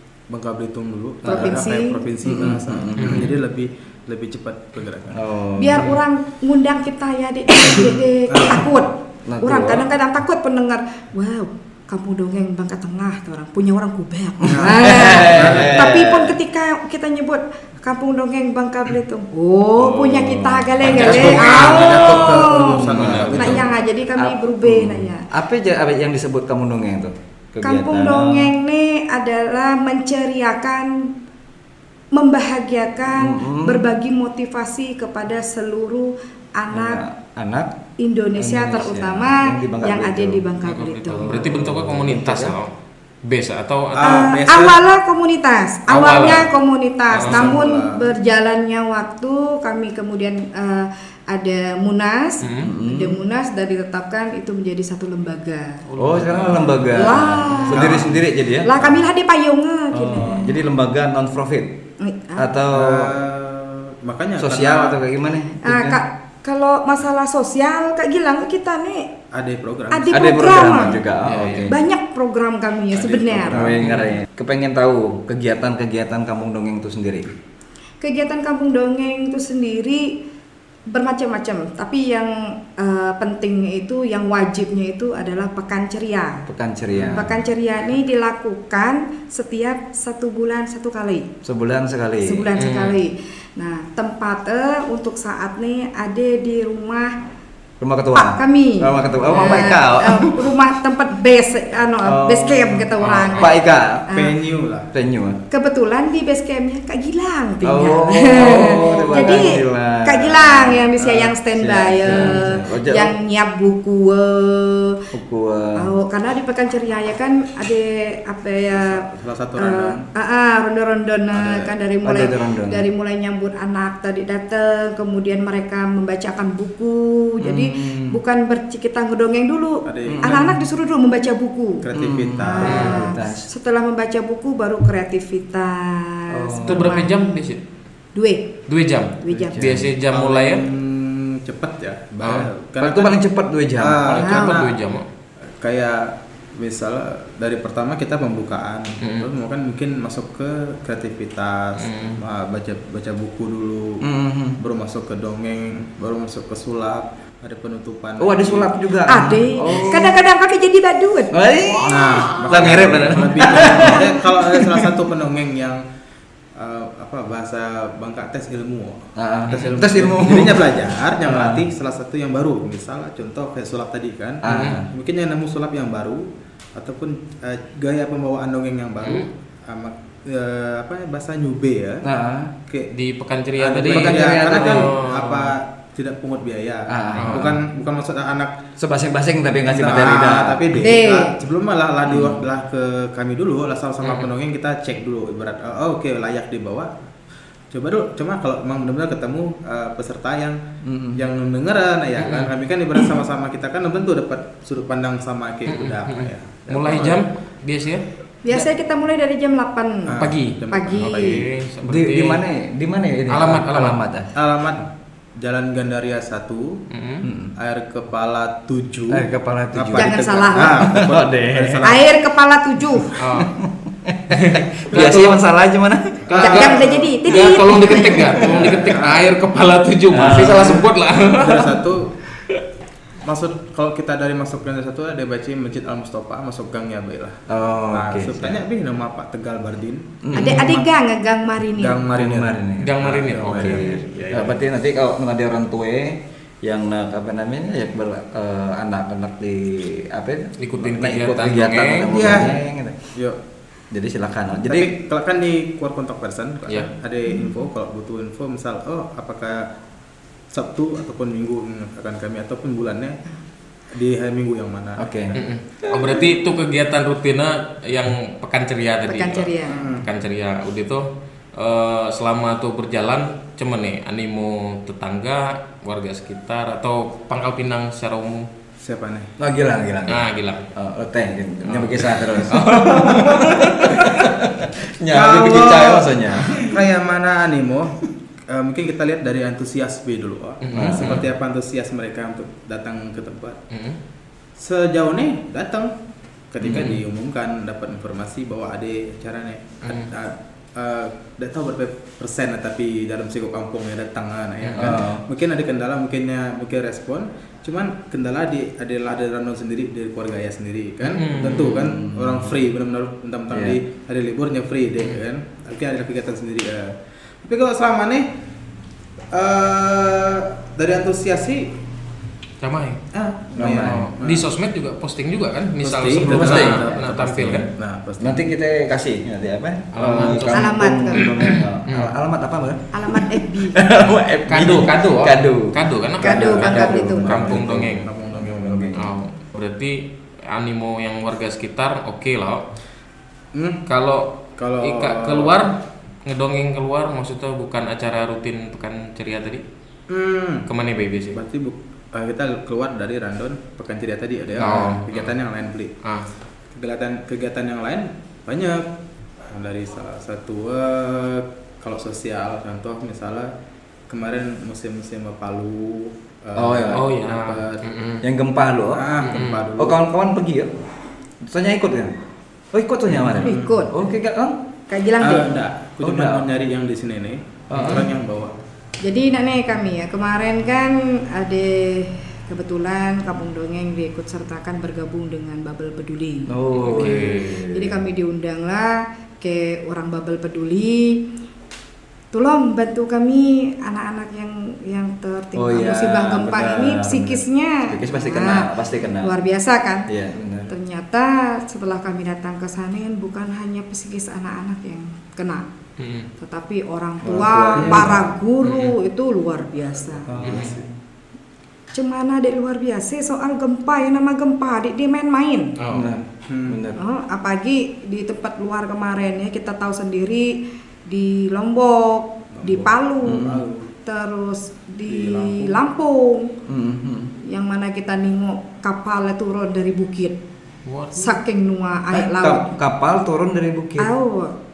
Bangka Belitung dulu. Provinsi. Karena kayak provinsi bahasa. hmm. Jadi lebih lebih cepat pergerakan. Oh. biar orang ngundang kita ya dek dek dek takut Nah, orang tuh. kadang-kadang takut pendengar wow kamu dongeng bangka tengah tuh orang punya orang kubek Nah. tapi pun ketika kita nyebut kampung dongeng bangka belitung oh, punya kita galeng galeng Ada oh kekelulusan Bangka nah Belitung. ya jadi kami Ap- berubah hmm. nah ya Apa aja apa yang disebut kamu dongeng itu? Kampung Dongeng nih adalah menceriakan, membahagiakan, Mm-mm. berbagi motivasi kepada seluruh anak anak Indonesia, Indonesia, terutama yang di Bangka yang ada Belitung. di Bangka Bangka Belitung. Belitung. gitu. Berarti bentuknya komunitas Iya. ya. Base atau atau Eh, Ah. biasa- awalnya komunitas, awalnya Awalnya. komunitas, Awalnya namun semula. berjalannya waktu kami kemudian eh, ada munas, Hmm. ada munas dan ditetapkan itu menjadi satu lembaga. Oh, sekarang lembaga. Lah. Sendiri-sendiri jadi ya. Lah kami lah di gitu. payungan, gini. Oh, jadi lembaga non profit Eh, ah. atau Eh, makanya sosial atau karena kayak gimana? Ah, Kak, kalau masalah sosial, Kak Gilang kita nih ada program. ada Ada program, program juga. Oh, Iya, oke. iya. banyak program kami ya Eh. Ada sebenarnya. program. Oh, yang ngarang ya. Kepengen tahu kegiatan-kegiatan kampung dongeng itu sendiri. Kegiatan kampung dongeng itu sendiri bermacam-macam, tapi yang eh, pentingnya itu, yang wajibnya itu adalah pekan ceria. Pekan Ya. ceria. Pekan ceria ini dilakukan setiap satu bulan satu kali. Sebulan Eh. sekali. sebulan Hmm. sekali. Nah, tempatnya untuk saat ini ada di rumah Rumah ketua. Pak Ah, kami. Rumah ketua. Oh, Pak Eh, Ika. eh, rumah tempat base ano Oh. base camp kata orang. Pak Ika. venue lah. Venue. Kebetulan di base campnya Kak Gilang tinggal. Oh, terima Jadi kasih, Gilang. Ah, Kak Gilang yang bisa yang siap, standby, ya, siap, siap. Ojek, Ah. yang nyiap buku. eh. Buku. Oh, karena di pekan ceria ya kan ada apa ya Salah satu eh, random. ah, ah, ronde-ronde nah, Ada. kan dari mulai Ada ronde-ronde. dari mulai nyambut anak tadi datang kemudian mereka membacakan buku jadi bukan berci- kita ngedongeng dulu. Hmm. Ada yang- Anak-anak disuruh dulu membaca buku. kreativitas. Nah, Kreativitas. setelah membaca buku baru kreativitas. Oh. Itu berapa jam biasa? Dua. Dua jam. Dua jam. Biasanya jam Ah. mulai ya? Hmm, cepet ya. Oh. Ah. Karena itu paling cepat dua jam. Ah, Paling cepat karena dua jam. oh. Kayak misalnya dari pertama kita pembukaan, Hmm. Mm. terus kan mungkin masuk ke kreativitas, Hmm. Mm. ah, baca baca buku dulu, Mhm. baru masuk ke dongeng, baru masuk ke sulap, ada penutupan. Oh ada lagi. sulap juga. Ade. Oh. Kadang-kadang kami jadi badut. Wih. Nah, Lah, mirip, bener. lebih maksudnya kalau ada salah satu pendongeng yang eh, apa bahasa Bangka tes ilmu. Ah, tes ilmu. Jadinya belajar, yang Ah. melatih salah satu yang baru. Misalnya contoh kayak sulap tadi kan. Ah. Mungkin yang nemu sulap yang baru ataupun eh, gaya pembawaan dongeng yang baru sama eh, apa ya, bahasa nyube ya. Nah, Kayak Di pekan ceria Ah, ada tadi. pekerjaan, Pekerjaan Oh. karena kan tadi. apa tidak pungut biaya. Ah. Bukan bukan maksud anak sebasing-basing tapi ngasih Nah, materi dah. Hmm. tapi deh, Deh. lah, sebelum malah lah, di- lah ke kami dulu lah sama-sama pendongeng kita cek dulu ibarat oh, oke layak dibawa coba dulu cuma kalau memang benar-benar ketemu eh, peserta yang Mm-mm. yang dengeran ya Hmm. kan kami kan ibarat sama-sama kita kan tentu dapat sudut pandang sama kayak Hmm. udah ya. Mulai Ya, jam biasanya? Biasanya kita mulai dari jam 8. Hmm. Ah, pagi. jam Pagi. delapan Oke, Di, seperti- di mana? ya? Di mana ya ini? Alamat, alamat. ah. alamat Jalan Gandaria 1 Mm-mm. air kepala 7 Hmm. Air Kepala Tujuh. Jangan salah. nah, Oh, deh. Air kepala tujuh. Oh. Biasanya masalah aja mana? Jangan jangan udah jadi. Ya, Tidit. tolong diketik ya, tolong diketik air kepala tujuh masih salah sebut lah. dari satu maksud kalau kita dari masuk gang dari satu ada baca masjid al mustafa masuk gangnya baiklah Oh, nah oke. sebetulnya bih nama pak tegal bardin Ada ada gang Hmm. gang Marini. Hmm. gang marinir Kemarin ya. Gang Marinir, Ah, oke. Marinir. Ya, ya. Ya, berarti nanti kalau ada orang tua yang nak apa namanya ya ber, eh, anak-anak di apa ya? Ikutin Nah, ikut kegiatan kegiatan dongeng. anak Iya. dongeng, gitu. yuk jadi silakan jadi jadi kalau kan di keluar kontak person kalau Iya. ada info kalau butuh info misal oh apakah sabtu ataupun minggu akan kami ataupun bulannya di hari minggu yang mana oke Mm-mm. Oh berarti itu kegiatan rutina yang pekan ceria tadi. ya? Pekan ceria. Pekan ceria. Udah itu eh, selama tuh berjalan cuman nih animo tetangga, warga sekitar atau pangkal pinang secara umum. siapa nih oh gila gila gila. Nah, gila. Oh, lo teh nyampe kisah terus nyampe Kalau- bikin cahaya Iya, maksudnya kayak mana animo eh, mungkin kita lihat dari antusias B dulu oh. Nah, seperti apa antusias mereka untuk datang ke tempat Mm-mm. sejauh nih datang Hmm. ketika diumumkan dapat informasi bahwa ada acara nih Hmm. Ad- ad- eh, tidak tahu berapa persen lah, tapi dalam sego kampung yang datang lah, nah, ya kan Oh. mungkin ada kendala mungkinnya mungkin respon cuman kendala di adalah ada random sendiri dari keluarga ayah sendiri kan Mm. tentu kan orang free benar-benar tentang Hmm. Yeah. Hmm. di hari liburnya free deh kan tapi ada kegiatan sendiri ya. tapi kalau selama nih eh dari antusias sih Sama ya. ah, Ramai. lumayan. Oh, Di sosmed juga posting juga kan, misal Posting, sebelum posting. pernah- pernah tampil kan. Nah, pasti. nanti kita kasih nanti apa Alamat. Hmm. Eh, kampung- Alamat, kan. kampung- oh. al- alamat apa mbak Alamat FB. Wah, FB. Kado, kado, oh. kado kado kan? apa? Kado, Bangka Belitung. Kampung dongeng. Kampung dongeng. Kampung dongeng. Oh, berarti animo yang warga sekitar oke lah. oh. Hmm. Kalau Kalau- Ika keluar ngedongeng keluar maksudnya bukan acara rutin pekan ceria tadi. Hmm. Kemana baby sih? Berarti bu, eh, kita keluar dari rundown pekan ceria tadi ada ya, Oh. kegiatan yang lain beli. Ah, Kegiatan kegiatan yang lain banyak dari salah satu eh, kalau sosial contoh misalnya kemarin musim-musim Palu eh, Oh, iya. oh ya. dapat- Mm-mm. yang gempa lo Hmm. ah gempa dulu Oh kawan-kawan pergi ya? Soalnya ikut ya? Oh ikut soalnya kemarin? Ikut. Oke kak kan? Kayak Gilang Ah, deh. enggak aku Oh, cuma enggak. mau nyari yang di sini nih Ah. orang yang bawa Jadi nak nih kami ya kemarin kan ada kebetulan Kampung Dongeng diikut sertakan bergabung dengan Babel Peduli. Oh, Oke. Jadi kan- kami diundanglah ke orang Babel Peduli. Tolong bantu kami anak-anak yang yang tertimpa Oh, iya, musibah gempa benar, ini benar. psikisnya. Psikis pasti Nah, kena, pasti kena. Luar biasa kan? Iya benar. Ternyata setelah kami datang ke sana bukan hanya psikis anak-anak yang kena, Mm-mm. tetapi orang Orang tua, iya. Ah. tuanya. para guru itu luar biasa. Oh, Cuman ada luar biasa soal gempa ya nama gempa, adik dia main-main. Oh. Benar, Hmm. benar. Oh, apalagi di tempat luar kemarin ya kita tahu sendiri di Lombok, di Palu, Palu. terus di, Di Lampung. Hmm, hmm. yang mana kita nengok kapal turun dari bukit Wah, saking nua air Ka- laut kapal turun dari bukit. Au.